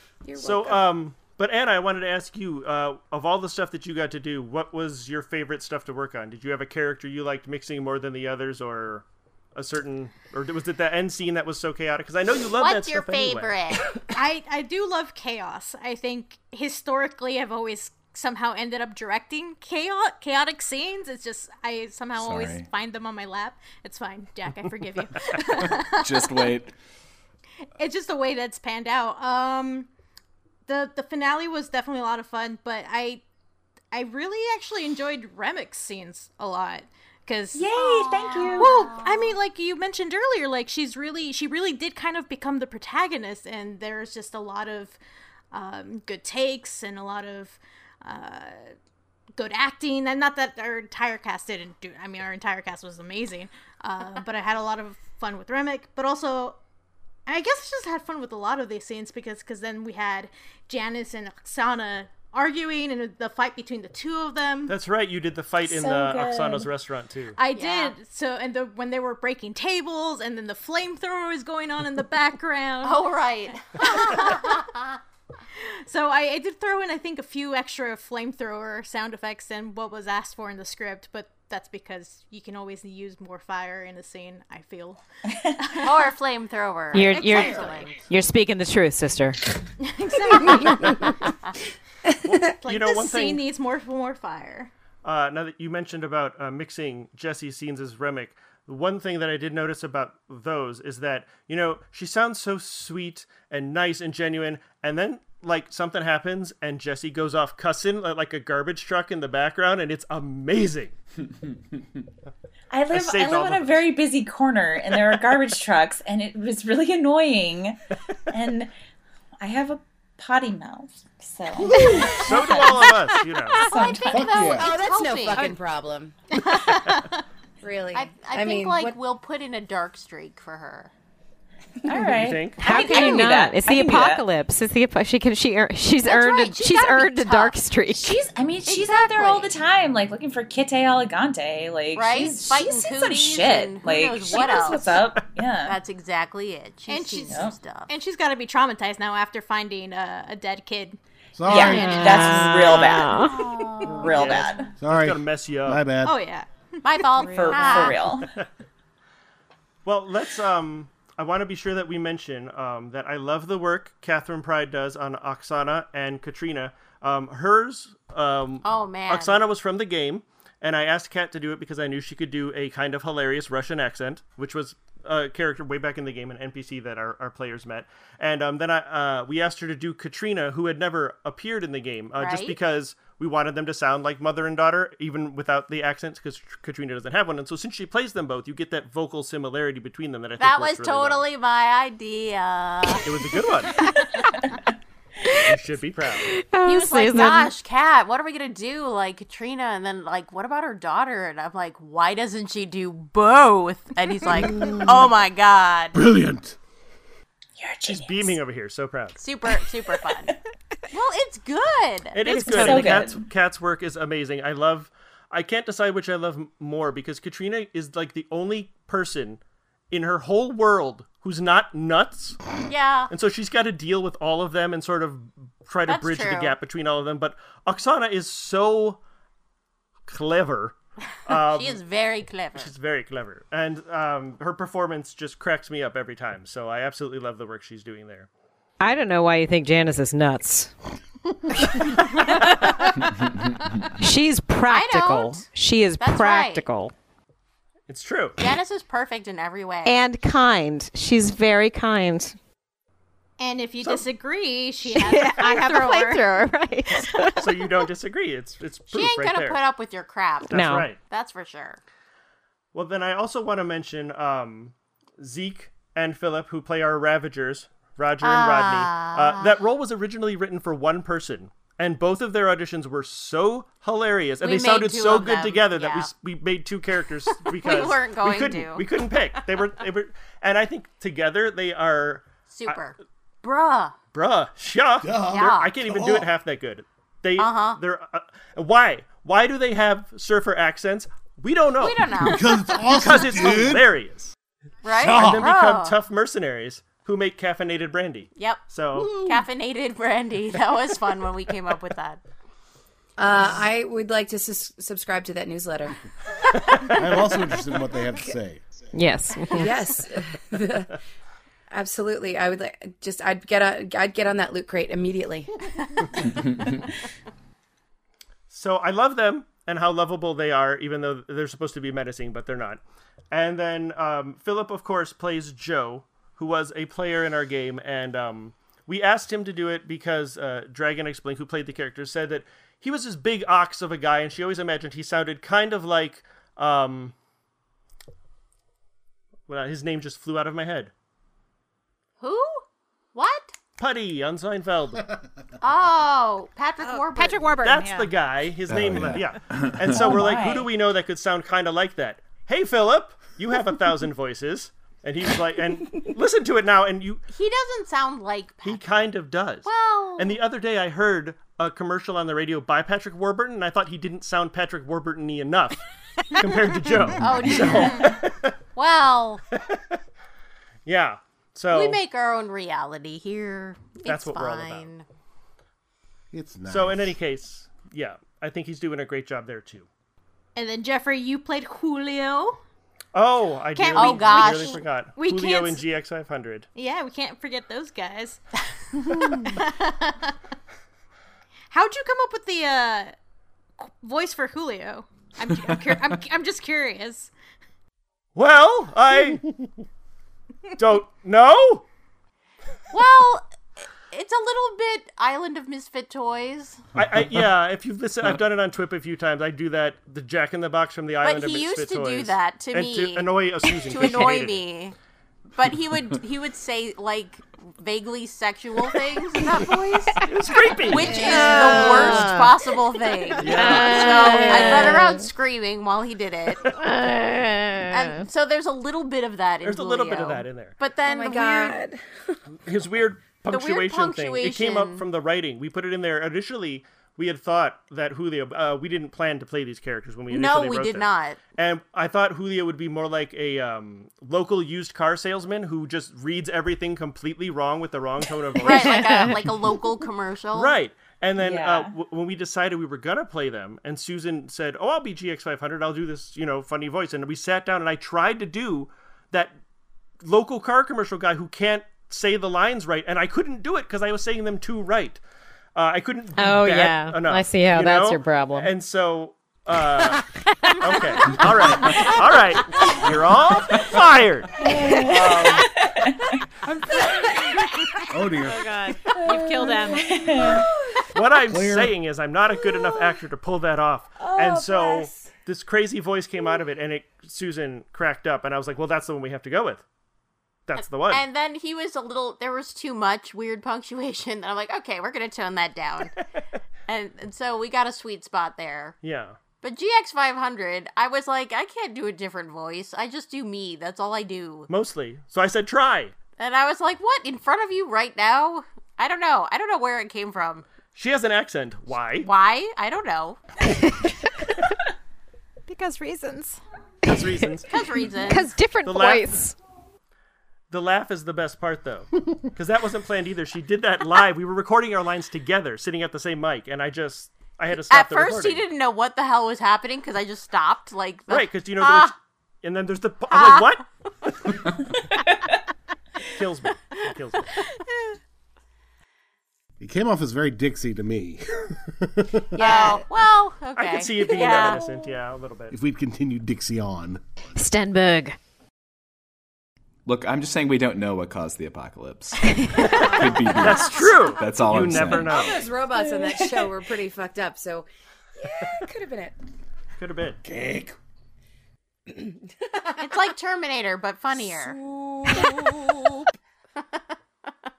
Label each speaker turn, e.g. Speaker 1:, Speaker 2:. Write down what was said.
Speaker 1: You're
Speaker 2: So,
Speaker 1: welcome.
Speaker 2: um, but Anna, I wanted to ask you, uh, of all the stuff that you got to do, what was your favorite stuff to work on? Did you have a character you liked mixing more than the others, or a certain, or was it the end scene that was so chaotic? Because I know you love that
Speaker 3: What's your
Speaker 2: stuff anyway.
Speaker 3: favorite?
Speaker 4: I, I do love chaos. I think historically I've always somehow ended up directing chaos, chaotic scenes. It's just I somehow
Speaker 5: Sorry.
Speaker 4: always find them on my lap. It's fine, Jack. I forgive you.
Speaker 5: Just wait.
Speaker 4: it's just the way that's panned out. Um, the the finale was definitely a lot of fun, but I I really actually enjoyed Remix scenes a lot because
Speaker 6: Yay, thank you.
Speaker 4: well, I mean, like you mentioned earlier, like she's really, she really did kind of become the protagonist, and there's just a lot of um, good takes and a lot of uh, good acting. And not that our entire cast didn't do. I mean, our entire cast was amazing, uh, but I had a lot of fun with Remick. But also, I guess I just had fun with a lot of these scenes because because then we had Janice and Oksana arguing and the fight between the two of them.
Speaker 2: That's right. You did the fight in
Speaker 6: So
Speaker 2: the
Speaker 6: good.
Speaker 2: Oksana's restaurant too.
Speaker 4: I did. So and the when they were breaking tables and then the flamethrower was going on in the background.
Speaker 3: Oh, right.
Speaker 4: So I, I did throw in I think a few extra flamethrower sound effects than what was asked for in the script, but that's because you can always use more fire in a scene, I feel.
Speaker 3: or a flamethrower.
Speaker 7: You're- you're-
Speaker 3: Excellent.
Speaker 7: You're speaking the truth, sister.
Speaker 4: Like
Speaker 2: you know,
Speaker 4: this
Speaker 2: one
Speaker 4: scene
Speaker 2: thing-
Speaker 4: needs more more fire.
Speaker 2: Uh, now that you mentioned about uh, mixing Jesse's scenes as Remick, the one thing that I did notice about those is that you know she sounds so sweet and nice and genuine, and then like something happens and Jesse goes off cussing li- like a garbage truck in the background, and it's amazing.
Speaker 6: I live I,
Speaker 2: saved all
Speaker 6: live
Speaker 2: the
Speaker 6: on a
Speaker 2: best.
Speaker 6: very busy corner and there are garbage trucks and it was really annoying. And I have a potty mouth. So
Speaker 2: So do all of us, you know.
Speaker 3: Well, I think
Speaker 8: Fuck
Speaker 3: though,
Speaker 8: yeah.
Speaker 3: it's
Speaker 9: Oh, that's no
Speaker 3: healthy.
Speaker 9: fucking problem.
Speaker 1: really?
Speaker 3: I, I, think
Speaker 9: mean,
Speaker 3: like
Speaker 9: what-
Speaker 3: we'll put in a dark streak for her.
Speaker 6: all right.
Speaker 2: You think?
Speaker 7: How
Speaker 6: I
Speaker 7: can you
Speaker 6: can do
Speaker 7: not?
Speaker 6: that.
Speaker 7: It's
Speaker 6: I
Speaker 7: the
Speaker 6: can do that.
Speaker 7: apocalypse. It's the apo- she can she ear- she's earned
Speaker 3: right.
Speaker 7: a,
Speaker 3: She's
Speaker 7: she's
Speaker 3: gotta be
Speaker 7: earned a dark
Speaker 3: tough.
Speaker 7: streak.
Speaker 6: She's I mean, she's out there all the time, like looking for Kite Elegante. Like
Speaker 3: Right?
Speaker 6: she's,
Speaker 3: Fighting
Speaker 6: she's seen some
Speaker 3: cooties
Speaker 6: shit.
Speaker 3: and who
Speaker 6: like
Speaker 3: knows
Speaker 6: she
Speaker 3: what
Speaker 6: knows
Speaker 3: else.
Speaker 6: what's up. Yeah.
Speaker 3: That's exactly it. She's
Speaker 4: And
Speaker 3: seen
Speaker 4: she's-
Speaker 3: some stuff.
Speaker 4: And she's got to be traumatized now after finding uh, a dead kid.
Speaker 8: Sorry,
Speaker 6: yeah. That's real bad. Real bad.
Speaker 2: It's
Speaker 8: sorry,
Speaker 2: gonna mess you up.
Speaker 8: my bad.
Speaker 4: Oh yeah.
Speaker 3: My fault.
Speaker 6: For,
Speaker 3: Ah.
Speaker 6: for real.
Speaker 2: Well, let's. Um, I want to be sure that we mention um, that I love the work Catherine Pride does on Oksana and Katrina. Um, hers. Um,
Speaker 3: Oh, man.
Speaker 2: Oksana was from the game, and I asked Kat to do it because I knew she could do a kind of hilarious Russian accent, which was a character way back in the game, an NPC that our, our players met. And um, then I uh, we asked her to do Katrina, who had never appeared in the game, uh, just
Speaker 3: Right.
Speaker 2: because we wanted them to sound like mother and daughter, even without the accents, because Katrina doesn't have one. And so since she plays them both, you get that vocal similarity between them that I think
Speaker 3: That
Speaker 2: works
Speaker 3: was
Speaker 2: really well.
Speaker 3: totally my idea.
Speaker 2: It was a good one. you should be proud.
Speaker 3: He was like,
Speaker 7: Oh, Susan.
Speaker 3: "Gosh, Kat, what are we gonna do?" Like Katrina, and then like, "What about her daughter?" And I'm like, "Why doesn't she do both?" And he's like, "Oh my god,
Speaker 8: Brilliant.
Speaker 6: You're a genius.
Speaker 2: Beaming over here, so proud.
Speaker 3: super, super fun." well, it's good.
Speaker 2: It is
Speaker 6: is
Speaker 2: good.
Speaker 6: so
Speaker 2: And Cat's,
Speaker 6: good.
Speaker 2: Cat's work is amazing. I love. I can't decide which I love m- more because Katrina is like the only person in her whole world who's not nuts,
Speaker 3: yeah,
Speaker 2: and so she's got to deal with all of them and sort of try to
Speaker 3: That's
Speaker 2: bridge the
Speaker 3: true.
Speaker 2: gap between all of them. But Oksana is so clever. Um,
Speaker 3: she is very clever.
Speaker 2: She's very clever, and um, her performance just cracks me up every time. So I absolutely love the work she's doing there.
Speaker 7: I don't know why you think Janice is nuts. she's practical.
Speaker 3: don't.
Speaker 7: She is
Speaker 3: That's right.
Speaker 7: practical
Speaker 2: It's true.
Speaker 3: Janice is perfect in every way.
Speaker 7: and kind. She's very kind.
Speaker 4: And if you disagree, she has a
Speaker 7: I have a
Speaker 4: flamethrower.
Speaker 7: playthrough, right?
Speaker 2: so you don't disagree. It's it's
Speaker 3: she
Speaker 2: proof
Speaker 3: ain't
Speaker 2: right
Speaker 3: gonna
Speaker 2: there.
Speaker 3: put up with your crap.
Speaker 2: That's
Speaker 7: No.
Speaker 2: right.
Speaker 3: That's for sure.
Speaker 2: Well, then I also want to mention um, Zeke and Philip, who play our Ravagers, Roger and
Speaker 3: Ah.
Speaker 2: Rodney. Uh, that role was originally written for one person, and both of their auditions were so hilarious, and
Speaker 3: We
Speaker 2: they
Speaker 3: made
Speaker 2: sounded
Speaker 3: two
Speaker 2: so
Speaker 3: of
Speaker 2: good
Speaker 3: them,
Speaker 2: together that we
Speaker 3: yeah.
Speaker 2: s- we made two characters because
Speaker 3: weren't going
Speaker 2: couldn't
Speaker 3: to.
Speaker 2: we couldn't pick. They were they were, and I think together they are
Speaker 3: Super. Bruh.
Speaker 2: bruh, yeah,
Speaker 3: Yeah. Oh.
Speaker 2: They're- I can't even do it
Speaker 3: Cool.
Speaker 2: half that good. They,
Speaker 3: Uh-huh.
Speaker 2: they're uh, why? Why do they have surfer accents? We don't know. We don't
Speaker 3: know.
Speaker 2: because it's
Speaker 3: awesome, dude.
Speaker 2: hilarious,
Speaker 3: Right?
Speaker 2: And then become
Speaker 3: Bruh.
Speaker 2: tough mercenaries who make caffeinated brandy.
Speaker 3: Yep.
Speaker 2: So
Speaker 3: Caffeinated brandy. That was fun when we came up with that.
Speaker 9: Uh, I would like to sus- subscribe to that newsletter.
Speaker 8: I'm also interested in what they have to say.
Speaker 7: Yes.
Speaker 9: yes. Absolutely. I would like just I'd get on I'd get on that loot crate immediately.
Speaker 2: so I love them and how lovable they are, even though they're supposed to be menacing, but they're not. And then um, Philip, of course, plays Joe, who was a player in our game, and um, we asked him to do it because uh, Dragon X Blink, who played the character, said that he was this big ox of a guy, and she always imagined he sounded kind of like. Um, well, his name just flew out of my head.
Speaker 4: Who? What?
Speaker 2: Putty on Seinfeld.
Speaker 4: Oh, Patrick Warburton.
Speaker 10: Patrick Warburton.
Speaker 2: That's
Speaker 10: yeah.
Speaker 2: the guy. His
Speaker 8: Oh,
Speaker 2: name,
Speaker 8: yeah.
Speaker 2: yeah. And so
Speaker 8: Oh,
Speaker 2: we're like, who
Speaker 8: my.
Speaker 2: do we know that could sound kind of like that? Hey, Philip, you have a thousand voices. And he's like, and listen to it now, and you,
Speaker 4: He doesn't sound like.
Speaker 2: he kind of does.
Speaker 4: Well.
Speaker 2: And the other day, I heard a commercial on the radio by Patrick Warburton, and I thought he didn't sound Patrick Warburton-y enough compared to Joe.
Speaker 4: Oh, dear. well,
Speaker 2: Yeah. So
Speaker 4: we make our own reality here.
Speaker 2: That's
Speaker 4: it's
Speaker 2: what we're all about.
Speaker 4: fine.
Speaker 8: It's
Speaker 2: so in any case, yeah, I think he's doing a great job there too.
Speaker 4: And then Jeffrey, you played Julio.
Speaker 2: Oh, I
Speaker 4: Can't
Speaker 2: nearly,
Speaker 4: we- gosh.
Speaker 2: I nearly forgot.
Speaker 4: We
Speaker 2: Julio
Speaker 4: can't
Speaker 2: in
Speaker 4: s-
Speaker 2: GX 500.
Speaker 4: Yeah, we can't forget those guys. How'd you come up with the uh, qu- voice for Julio? I'm I'm, cur- I'm I'm just curious.
Speaker 2: Well, I don't know.
Speaker 3: Well, it's a little bit Island of Misfit Toys.
Speaker 2: I, I yeah, if you've listened, I've done it on Twip a few times. I do that. The Jack in the Box from the Island of
Speaker 3: he used
Speaker 2: Misfit
Speaker 3: to do
Speaker 2: Toys.
Speaker 3: that to
Speaker 2: and
Speaker 3: me.
Speaker 2: to annoy uh, Susan.
Speaker 3: to
Speaker 2: 'cause she
Speaker 3: annoy
Speaker 2: hated it.
Speaker 3: me. But he would he would say like vaguely sexual things in that voice. It
Speaker 2: was creepy.
Speaker 3: Which
Speaker 4: Yeah.
Speaker 3: is the worst possible thing. So I
Speaker 4: Yeah.
Speaker 3: run around screaming while he did it. and so there's a little bit of that in
Speaker 2: There's a little bit of
Speaker 3: Julio.
Speaker 2: that in there.
Speaker 3: But then
Speaker 9: Oh my
Speaker 3: the weird-
Speaker 2: His weird
Speaker 3: weird
Speaker 2: punctuation, thing. It came up
Speaker 3: punctuation.
Speaker 2: from the writing. We put it in there initially. We had thought that Julio. Uh, we didn't plan to play these characters when we
Speaker 3: No,
Speaker 2: initially
Speaker 3: we
Speaker 2: wrote
Speaker 3: did
Speaker 2: them.
Speaker 3: not.
Speaker 2: And I thought Julio would be more like a um, local used car salesman who just reads everything completely wrong with the wrong tone of voice.
Speaker 3: Right, like a like a local commercial.
Speaker 2: Right. And then uh,
Speaker 3: Yeah.
Speaker 2: w- when we decided we were going to play them, and Susan said, Oh, I'll be GX500. I'll do this, you know, funny voice. And we sat down and I tried to do that local car commercial guy who can't say the lines right. And I couldn't do it because I was saying them too right. Uh, I couldn't. do
Speaker 7: Oh,
Speaker 2: that
Speaker 7: yeah.
Speaker 2: Enough,
Speaker 7: I see how
Speaker 2: you
Speaker 7: that's
Speaker 2: know?
Speaker 7: your problem.
Speaker 2: And so. Uh, okay. All right. All right. You're all fired.
Speaker 8: Oh dear.
Speaker 10: Oh god, you've killed him.
Speaker 2: what I'm
Speaker 8: Clear.
Speaker 2: saying is I'm not a good enough actor to pull that off.
Speaker 3: Oh,
Speaker 2: and so this crazy voice came out of it and it Susan cracked up and I was like, "Well, that's the one we have to go with." That's the one.
Speaker 3: And then he was a little. There was too much weird punctuation. And I'm like, okay, we're gonna tone that down. and, and so we got a sweet spot there.
Speaker 2: yeah.
Speaker 3: But GX500, I was like, I can't do a different voice. I just do me. That's all I do.
Speaker 2: Mostly. So I said, "Try."
Speaker 3: And I was like, what? In front of you right now? I don't know. I don't know where it came from.
Speaker 2: She has an accent. Why?
Speaker 3: Why? I don't know.
Speaker 10: because reasons.
Speaker 2: That's reasons.
Speaker 3: That's reason.
Speaker 7: different
Speaker 2: The laugh- The laugh is the best part though. Cuz that wasn't planned either. She did that live. We were recording our lines together, sitting at the same mic, and I just I had to stop
Speaker 3: At
Speaker 2: the
Speaker 3: first,
Speaker 2: recording.
Speaker 3: he didn't know what the hell was happening because I just stopped. Like, the-
Speaker 2: Right, because you know,
Speaker 3: Ah!
Speaker 2: the, and then there's the. I'm like, what? kills me. It kills me.
Speaker 8: It came off as very Dixie to me.
Speaker 3: yeah. well, okay.
Speaker 2: I can see it being
Speaker 3: Yeah.
Speaker 2: reminiscent, yeah, a little bit.
Speaker 8: If we'd continued Dixie on.
Speaker 7: Stenberg.
Speaker 5: Look, I'm just saying we don't know what caused the apocalypse. Could be
Speaker 2: That's
Speaker 5: beasts.
Speaker 2: true.
Speaker 5: That's all
Speaker 2: You
Speaker 5: I'm
Speaker 2: never
Speaker 5: saying.
Speaker 2: know.
Speaker 9: All those robots on that show were pretty fucked up, so yeah, it could have been it.
Speaker 2: Could have been.
Speaker 8: Cake.
Speaker 3: It's like Terminator, but funnier.